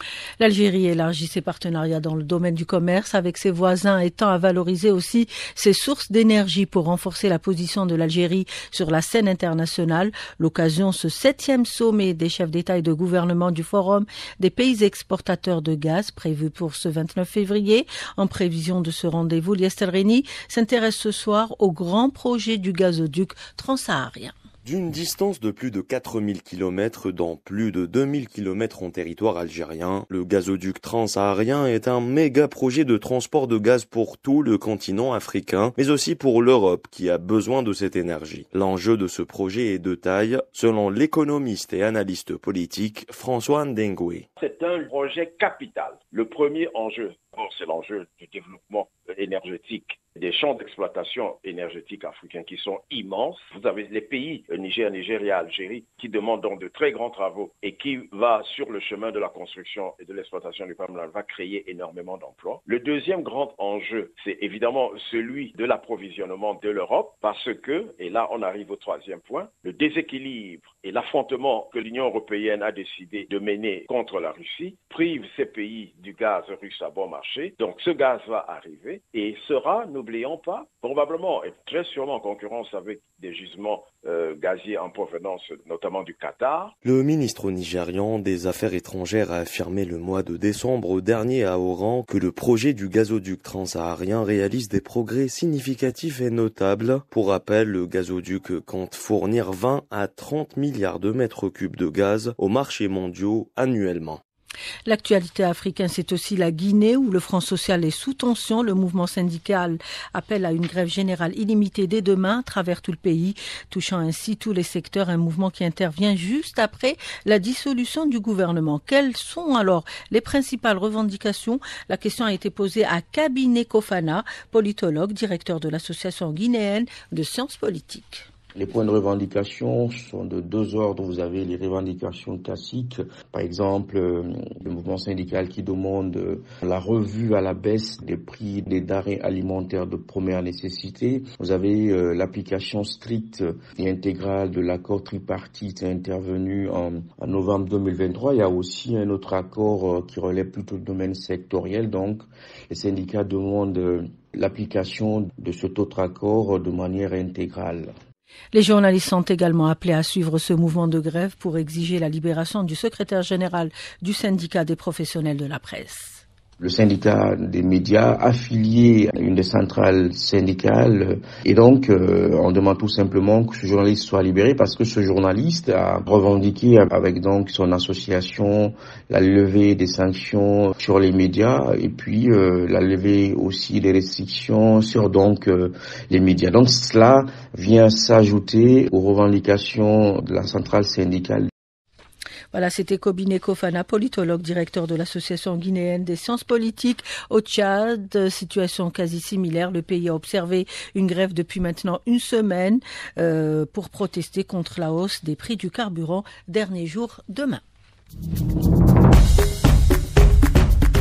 L'Algérie élargit ses partenariats dans le domaine du commerce avec ses voisins tend à valoriser aussi ses sources d'énergie pour renforcer la position de l'Algérie sur la scène internationale. L'occasion, ce septième sommet des chefs d'État et de gouvernement du Forum des pays exportateurs de gaz prévu pour ce 29 février. En prévision de ce rendez-vous, Liestel s'intéresse ce soir au grand projet du gazoduc transsaharien. D'une distance de plus de 4000 km dans plus de 2000 km en territoire algérien, le gazoduc transsaharien est un méga projet de transport de gaz pour tout le continent africain, mais aussi pour l'Europe qui a besoin de cette énergie. L'enjeu de ce projet est de taille, selon l'économiste et analyste politique François Ndengwe. C'est un projet capital. Le premier enjeu, c'est l'enjeu du développement énergétique des champs d'exploitation énergétique africains qui sont immenses. Vous avez les pays, Niger, Nigeria, Algérie, qui demandent donc de très grands travaux et qui va sur le chemin de la construction et de l'exploitation du palmland va créer énormément d'emplois. Le deuxième grand enjeu, c'est évidemment celui de l'approvisionnement de l'Europe parce que, et là on arrive au troisième point, le déséquilibre et l'affrontement que l'Union européenne a décidé de mener contre la Russie prive ces pays du gaz russe à bon marché. Donc ce gaz va arriver et sera, n'oublions pas, probablement et très sûrement en concurrence avec des gisements euh, gaziers en provenance notamment du Qatar. Le ministre nigérian des Affaires étrangères a affirmé le mois de décembre dernier à Oran que le projet du gazoduc transsaharien réalise des progrès significatifs et notables. Pour rappel, le gazoduc compte fournir 20 à 30 milliards de mètres cubes de gaz aux marchés mondiaux annuellement. L'actualité africaine, c'est aussi la Guinée où le Front social est sous tension. Le mouvement syndical appelle à une grève générale illimitée dès demain à travers tout le pays, touchant ainsi tous les secteurs. Un mouvement qui intervient juste après la dissolution du gouvernement. Quelles sont alors les principales revendications? La question a été posée à Cabinet Kofana, politologue, directeur de l'association guinéenne de sciences politiques. Les points de revendication sont de deux ordres. Vous avez les revendications classiques, par exemple euh, le mouvement syndical qui demande euh, la revue à la baisse des prix des denrées alimentaires de première nécessité. Vous avez euh, l'application stricte et intégrale de l'accord tripartite intervenu en, en, novembre 2023. Il y a aussi un autre accord qui relève plutôt du domaine sectoriel. Donc, les syndicats demandent l'application de cet autre accord de manière intégrale. Les journalistes sont également appelés à suivre ce mouvement de grève pour exiger la libération du secrétaire général du syndicat des professionnels de la presse le syndicat des médias affilié à une des centrales syndicales. Et donc, euh, on demande tout simplement que ce journaliste soit libéré parce que ce journaliste a revendiqué avec donc son association la levée des sanctions sur les médias et puis euh, la levée aussi des restrictions sur donc euh, les médias. Donc cela vient s'ajouter aux revendications de la centrale syndicale voilà, c'était Kobine Kofana, politologue, directeur de l'Association guinéenne des sciences politiques au Tchad. Situation quasi similaire. Le pays a observé une grève depuis maintenant une semaine euh, pour protester contre la hausse des prix du carburant. Dernier jour demain.